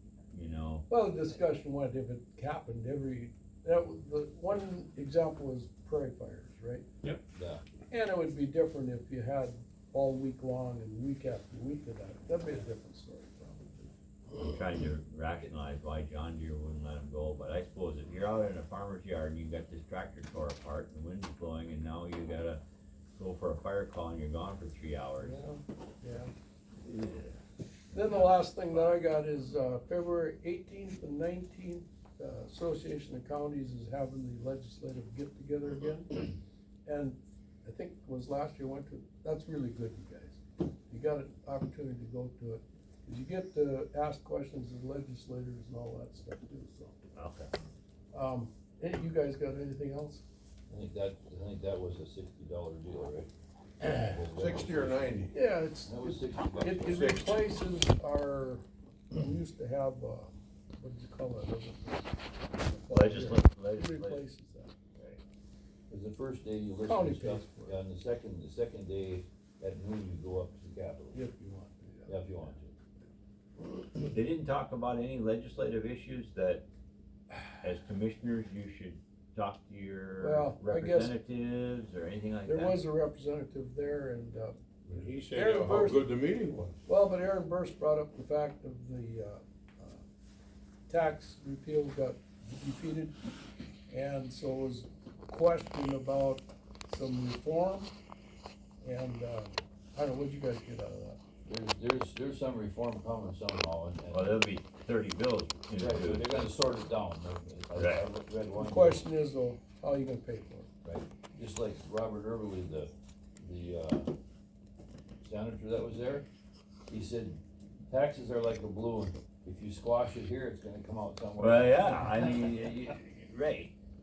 Well, the discussion went, if it happened every, that, was- the one example was prairie fires, right? Yep. Yeah. And it would be different if you had all week long and week after week of that, that'd be a different story probably. I'm trying to rationalize why John Deere wouldn't let him go, but I suppose if you're out in a farmer's yard and you got this tractor tore apart and the wind is blowing and now you gotta go for a fire call and you're gone for three hours. Yeah, yeah. Then the last thing that I got is, uh, February eighteenth and nineteenth, uh, Association of Counties is having the legislative get-together again. And I think was last year went to, that's really good, you guys. You got an opportunity to go to it, cause you get to ask questions of legislators and all that stuff too, so. Okay. Um, hey, you guys got anything else? I think that, I think that was a sixty dollar deal, right? Sixty or ninety? Yeah, it's, That was sixty bucks. It, it replaces our, we used to have, uh, what do you call it? Legislative, It legislative. Replaces that. Cause the first day you listen County to stuff, pays for it. yeah, and the second, the second day, at noon you go up to the Capitol, If you want to, yeah. yeah, if you want to. They didn't talk about any legislative issues that, as commissioners, you should talk to your Well, I guess- representatives or anything like that? There was a representative there and, uh, And he said Aaron how Burst- good the meeting was. well, but Aaron Burst brought up the fact of the, uh, uh, tax repeal got defeated. And so it was a question about some reform and, uh, I don't know, what'd you guys get out of that? There's, there's, there's some reform coming somehow, and, and. Well, there'll be thirty bills in Right, but they're gonna sort it down, I, I I Right. read one. The question is, though, how are you gonna pay for it? Right, just like Robert Irwin, the, the, uh, senator that was there, he said, taxes are like a balloon. If you squash it here, it's gonna come out somewhere. Well, yeah, I mean, y- y- right,